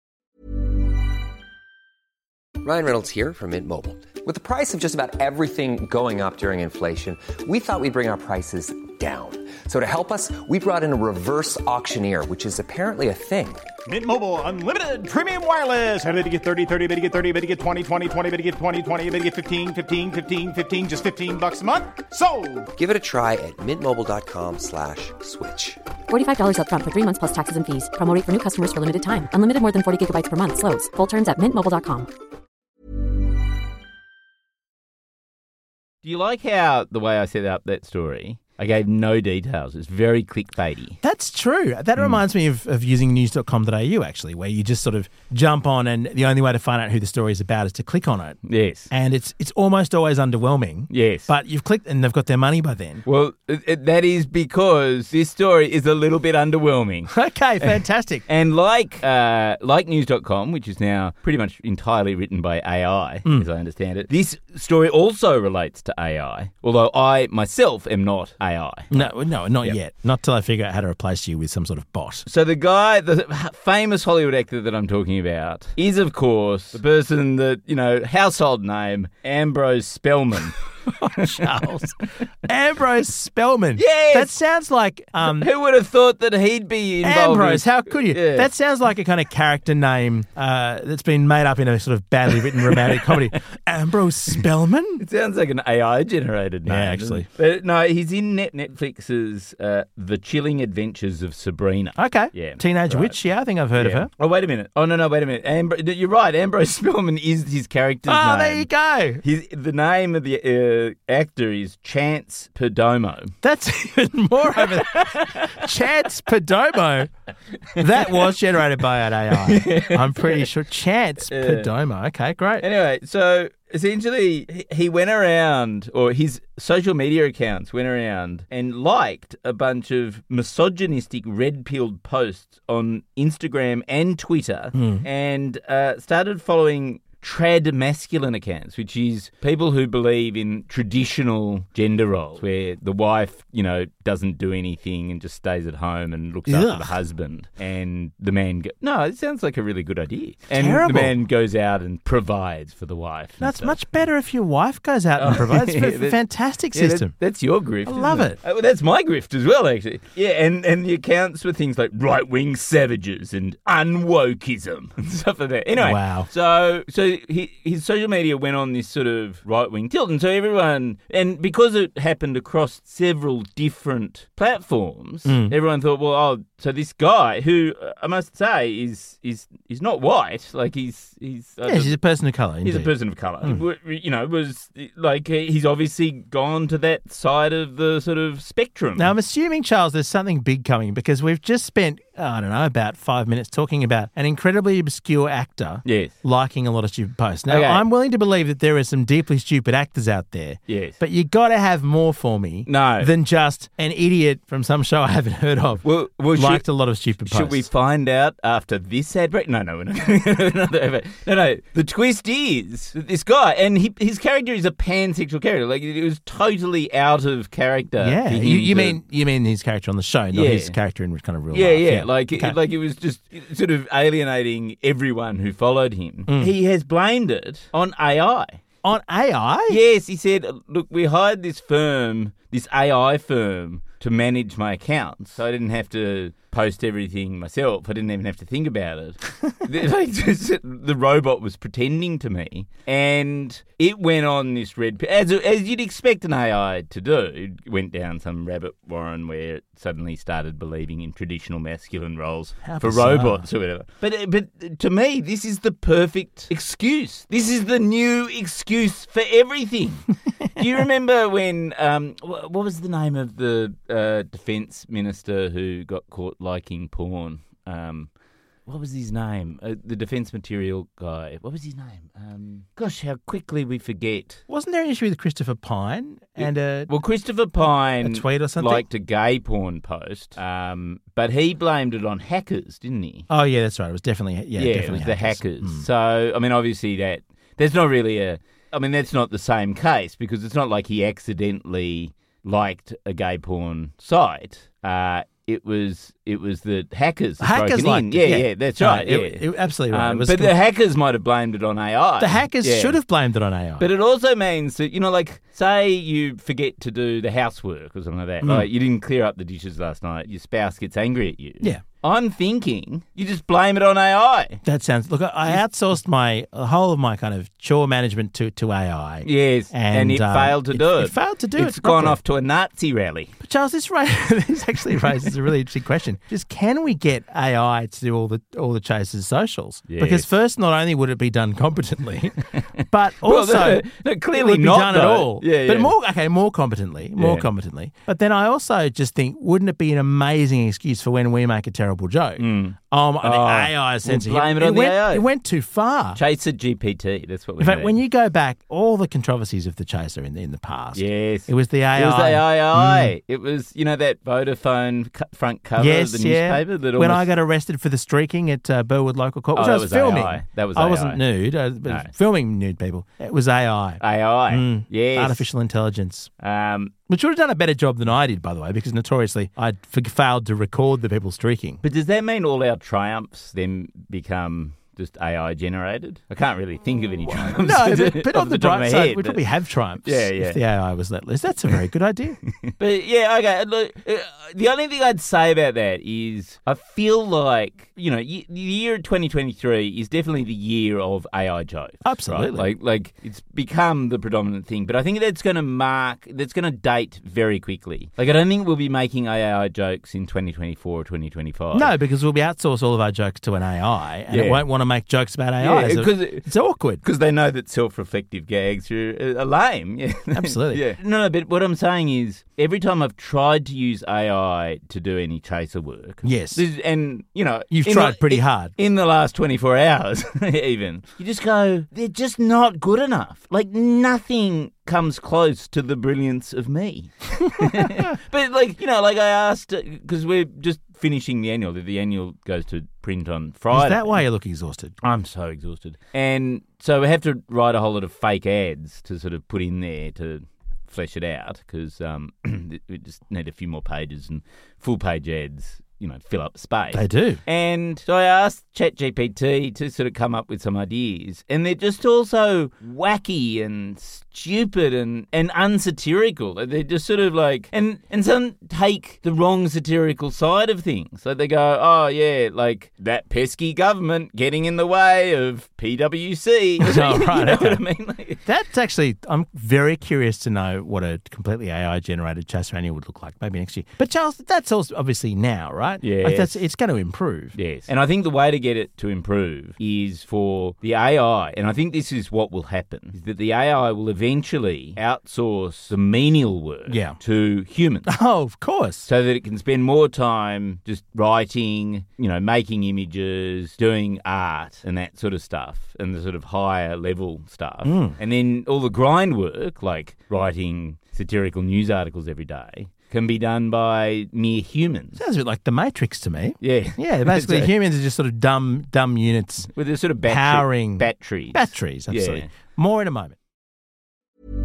Ryan Reynolds here from Mint Mobile. With the price of just about everything going up during inflation, we thought we'd bring our prices down. So to help us, we brought in a reverse auctioneer, which is apparently a thing. Mint Mobile unlimited premium wireless. Ready to get 30, 30, bet you get 30, bet you get 20, 20, 20, bet you get 20, 20, bet you get 15, 15, 15, 15 just 15 bucks a month. So, Give it a try at mintmobile.com slash switch. $45 upfront for three months plus taxes and fees. Promo rate for new customers for limited time. Unlimited more than 40 gigabytes per month. Slows. Full terms at mintmobile.com. Do you like how the way I set up that story? I gave no details. It's very clickbaity. That's true. That reminds me of, of using news.com.au actually, where you just sort of jump on and the only way to find out who the story is about is to click on it. Yes. And it's it's almost always underwhelming. Yes. But you've clicked and they've got their money by then. Well, it, it- that is because this story is a little bit underwhelming. Okay, fantastic. And like uh, like news.com, which is now pretty much entirely written by AI, Hmm. as I understand it, this story also relates to AI, although I myself am not AI. No, no, not yet. Not till I figure out how to replace you with some sort of bot. So the guy, the famous Hollywood actor that I'm talking about, is of course the person that you know, household name Ambrose Spellman. Charles. Ambrose Spellman. Oh. Yes! That sounds like um Who would have thought that he'd be involved? Ambrose, in- how could you? Yeah. That sounds like a kind of character name uh, that's been made up in a sort of badly written romantic comedy. Ambrose Spellman? It sounds like an AI generated name. Yeah, actually. doesn't it? But no, he's in Net Netflix's uh, The Chilling Adventures of Sabrina. Okay. Yeah, Teenage right. Witch, yeah, I think I've heard Yeah. of her. Oh wait a minute. Oh no no wait a minute. Ambr- you're right. Ambrose Spellman is his character's Oh, name. there you go. His, the name of the uh, actor is Chance Perdomo. That's even more of a Chance Podomo. That was generated by an AI. I'm pretty sure. Chance Podomo. Okay, great. Anyway, so essentially, he- he went around, or his social media accounts went around and liked a bunch of misogynistic red pilled posts on Instagram and Twitter Hmm. and uh, started following. Trad masculine accounts, which is people who believe in traditional gender roles, where the wife, you know, doesn't do anything and just stays at home and looks after Ugh. the husband, and the man. Go- no, it sounds like a really good idea. And Terrible. the man and goes out and provides for the wife. and That's stuff. Oh. much better if your wife goes out and provides. yeah, It's a that- fantastic Yeah, that- system. that's your grift. I isn't love it. Uh, well, that's my grift as well, actually. Yeah, and, and the accounts were things like right wing savages and unwokeism and stuff like that. Anyway, Wow. So so he, his social media went on this sort of right wing tilt, and so everyone and because it happened across several different platforms, Hmm. everyone thought, well, oh, so this guy who uh, I must say is is is not white, like he's he's I yeah, don't- she's a person of colour. He's a indeed. Hmm. person of color. You know, was like he- he's obviously gone to that side of the sort of spectrum. Now, I'm assuming, Charles, there's something big coming because we've just spent, oh, I don't know, about five minutes talking about an incredibly obscure actor Yes. liking a lot of stupid posts. Now, Okay. I'm willing to believe that there are some deeply stupid actors out there. Yes. But you got to have more for me No. than just an idiot from some show I haven't heard of Well- well, liked should- a lot of stupid posts. Should we find out after this ad break? No, no, we're not. gonna have another ad break. no, no. The twist is that this guy, and he, his character is a pansexual character. Like it was totally out of character. yeah, for him you, you to- mean you mean his character on the show, not uh, Yeah. his character in kind of real Yeah, life. yeah, like Okay. it, like it was just sort of alienating everyone who followed him. Hmm. He has blamed it on AI. on AI. Yes, he said, "Uh, look, we hired this firm, this AI firm, to manage my accounts. So I didn't have to post everything myself. I didn't even have to think about it. the, like, just- the robot was pretending to me. And it went on this red, as, as you'd expect an AI to do, it went down some rabbit warren where it suddenly started believing in traditional masculine roles How for bizarre. robots or whatever. But uh, but to me, this is the perfect excuse. This is the new excuse for everything. Do you remember when? Um, wh- what was the name of the uh, defense minister who got caught liking porn? Um, what was his name? Uh, the defense material guy. What was his name? Um, gosh, how quickly we forget. Wasn't there an issue with Christopher Pine and uh, Well, Christopher Pine A tweet or something? liked a gay porn post, um, but he blamed it on hackers, didn't he? Oh yeah, that's right. It was definitely yeah, it definitely Mm. was the hackers. So, I mean, obviously that there's not really a. I mean, that's not the same case because it's not like he accidentally liked a gay porn site. Uh, it was it was the hackers that Hackers broken in. liked Yeah, it, yeah, yeah. that's No, right. it- yeah. Um, it- absolutely right. It was but com- the hackers might have blamed it on AI. The hackers Yeah. should have blamed it on AI. But it also means that, you know, like, say you forget to do the housework or something like Mm. that. Like, you didn't clear up the dishes last night. Your spouse gets angry at you. Yeah. I'm thinking you just blame it on AI. that sounds look. I- I outsourced my the whole of my kind of chore management to to AI. Yes. And, And, it um, failed to it- do it. it failed to do It's it gone properly. off to a Nazi rally. But Charles, this ra- this actually raises a really interesting question: Just can we get AI to do all the all the Chase's socials? Yes. Because first, not only would it be done competently, but also no, no, clearly it would be not, done though. at all. Yeah, but yeah. more okay, more competently, more Yeah. competently. But then I also just think, wouldn't it be an amazing excuse for when we make a terrible joke? Um, I think AI is Mm. Oh, we'll sensitive. blame it on the went, AI. It went too far. Chase a GPT. That's what we In fact, need. when you go back, all the controversies of the chaser in the, in the past. Yes. It was the AI. It was the AI. It was, you know, that Vodafone co- front cover Yes, of the yeah. newspaper that when I almost got arrested for the streaking at uh, Burwood Local Court, Oh, which that I was, was filming. AI. That was I AI. wasn't nude. I was but No. filming nude people. It was AI. AI. Yes. Mm. Artificial intelligence. Um, Which would have done a better job than I did, by the way, because notoriously I failed to record the people streaking. But does that mean all our triumphs then become just AI generated? I can't really think of any triumphs. No, but, but off on the, top of my bright side, head, we but- probably have triumphs. Yeah, yeah. If the AI was let loose, that's a very good idea. But yeah, okay. Look, uh, the only thing I'd say about that is I feel like you know y- the year 2023 is definitely the year of AI jokes. right? Absolutely. Like like it's become the predominant thing. But I think that's going to mark that's going to date very quickly. Like I don't think we'll be making AI jokes in 2024 or 2025. no, because we'll be outsource all of our jokes to an AI, and Yeah. it won't want to make jokes about AI. Yeah, so 'cause it- it's awkward. Because they know that self-reflective gags are, are lame. Yeah. Absolutely. yeah. No, no, but what I'm saying is, every time I've tried to use AI to do any chaser work, Yes. this- and you know, You've in tried the- pretty in- hard. in the last 24 hours, even you just go, they're just not good enough. Like nothing comes close to the brilliance of me. but like you know, like I asked because we're just finishing the annual. The- The annual goes to print on Friday. Is that why you look exhausted? I'm so exhausted. And so we have to write a whole lot of fake ads to sort of put in there to flesh it out because um, we just need a few more pages and full page ads, you know, fill up space. They do. And so I asked ChatGPT to sort of come up with some ideas, and they're just all so wacky and stupid and, and unsatirical. Like, They're just sort of like, and, and some take the wrong satirical side of things. Like they go, oh, yeah, like that pesky government getting in the way of PWC. Oh, right, you know okay. what I mean? Like, That's actually, I'm very curious to know what a completely AI generated Chaser Annual would look like maybe next year. But Charles, that's also obviously now, right? Yes. Like that's, it's going to improve. Yes. And I think the way to get it to improve is for the AI, and I think this is what will happen, is that the AI will eventually outsource the menial work Yeah. to humans. Oh, of course. So that it can spend more time just writing, you know, making images, doing art and that sort of stuff, and the sort of higher level stuff. Hmm. And then all the grind work, like writing satirical news articles every day, can be done by mere humans. Sounds a bit like The Matrix to me. Yeah. Yeah, basically That's it. humans are just sort of dumb, dumb units. With a sort of battery, Powering- batteries. Batteries, absolutely. Yeah. More in a moment.